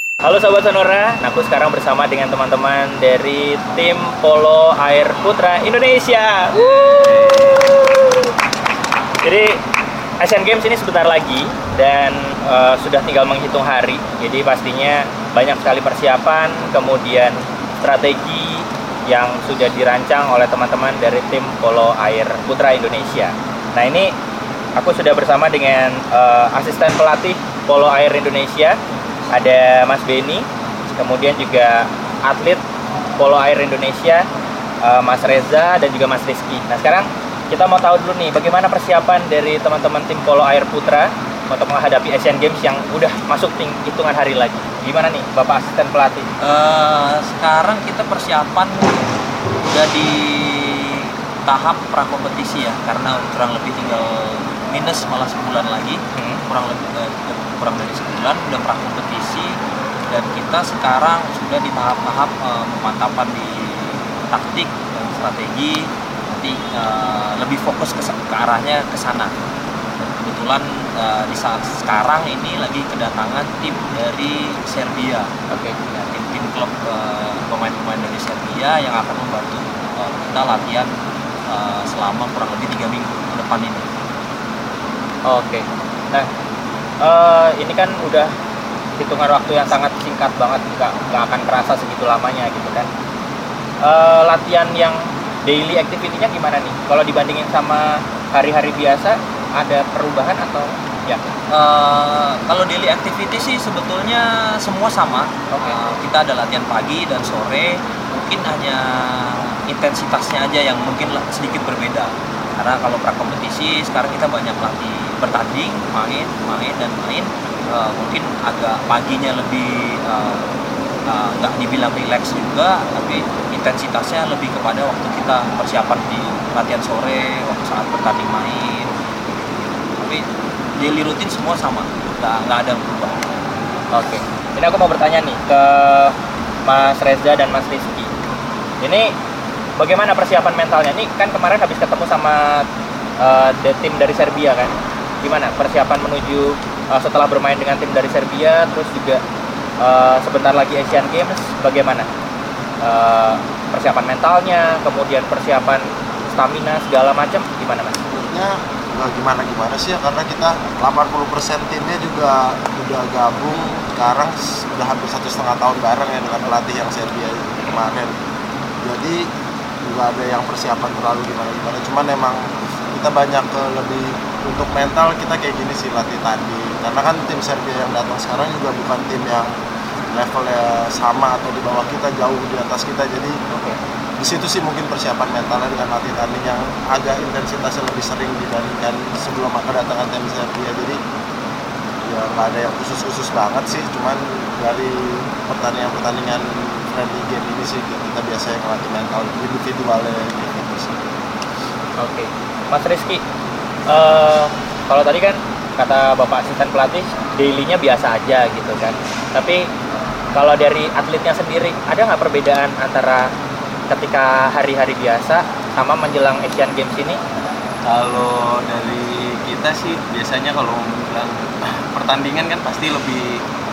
Halo Sobat Sonora, aku sekarang bersama dengan teman-teman dari tim Polo Air Putra Indonesia. Wuh. Jadi Asian Games ini sebentar lagi dan uh, sudah tinggal menghitung hari. Jadi pastinya banyak sekali persiapan, kemudian strategi yang sudah dirancang oleh teman-teman dari tim Polo Air Putra Indonesia. Nah ini aku sudah bersama dengan uh, asisten pelatih Polo Air Indonesia, ada Mas Beni, kemudian juga atlet Polo Air Indonesia, uh, Mas Reza dan juga Mas Rizky. Nah sekarang kita mau tahu dulu nih bagaimana persiapan dari teman-teman tim Polo Air Putra untuk menghadapi Asian Games yang udah masuk hitungan hari lagi. Gimana nih Bapak asisten pelatih? Uh, sekarang kita persiapan udah di tahap prakompetisi ya karena kurang lebih tinggal minus malah sebulan lagi. Hmm. kurang lebih uh, kurang dari sebulan udah prakompetisi. Dan kita sekarang sudah di tahap-tahap uh, pemantapan di taktik dan strategi. Nanti uh, lebih fokus ke, ke arahnya ke sana. Kebetulan uh, di saat sekarang ini lagi kedatangan tim dari Serbia. Oke. Okay. ya, tim-tim klub pemain pemain-pemain dari Serbia yang akan membantu kita latihan uh, selama kurang lebih tiga minggu ke depan ini. Oke. Okay. Nah, uh, ini kan udah hitungan waktu yang sangat singkat banget, nggak nggak akan kerasa segitu lamanya gitu kan. Uh, latihan yang daily activity-nya gimana nih? Kalau dibandingin sama hari-hari biasa, ada perubahan atau ya? Uh, kalau daily activity sih sebetulnya semua sama. Okay. Uh, kita ada latihan pagi dan sore, mungkin hanya intensitasnya aja yang mungkin sedikit berbeda. Karena kalau prakompetisi sekarang kita banyak latih bertanding main main dan main. Uh, mungkin agak paginya lebih uh, uh, dibilang relax juga tapi intensitasnya lebih kepada waktu kita persiapan di latihan sore waktu saat bertanding main. Tapi daily rutin semua sama nggak nggak ada berubah. Oke okay. ini aku mau bertanya nih ke Mas Reza dan Mas Rizky. Ini bagaimana persiapan mentalnya? Ini kan kemarin habis ketemu sama uh, tim dari Serbia kan. Gimana persiapan menuju uh, setelah bermain dengan tim dari Serbia, terus juga uh, sebentar lagi Asian Games, bagaimana uh, persiapan mentalnya, kemudian persiapan stamina segala macam, gimana mas? Sebenarnya nggak gimana gimana sih ya karena kita 80% timnya juga udah gabung sekarang sudah hampir satu setengah tahun bareng ya dengan pelatih yang Serbia kemarin jadi nggak ada yang persiapan terlalu gimana gimana. Cuman emang kita banyak ke lebih untuk mental kita kayak gini sih latih tadi. Karena kan tim Serbia yang datang sekarang juga bukan tim yang levelnya sama atau di bawah kita jauh di atas kita. Jadi okay. di situ sih mungkin persiapan mentalnya dengan latih tanding yang agak intensitasnya lebih sering dibandingkan sebelum kedatangan tim Serbia. Jadi ya nggak ada yang khusus-khusus banget sih. Cuman dari pertandingan-pertandingan friendly game ini sih kita biasanya ngelatih mental individualnya gitu sih. Oke, okay. Mas Rizky, uh, kalau tadi kan kata Bapak asisten pelatih dailynya biasa aja gitu kan. Tapi kalau dari atletnya sendiri ada nggak perbedaan antara ketika hari-hari biasa sama menjelang Asian Games ini? Kalau dari kita sih biasanya kalau bilang pertandingan kan pasti lebih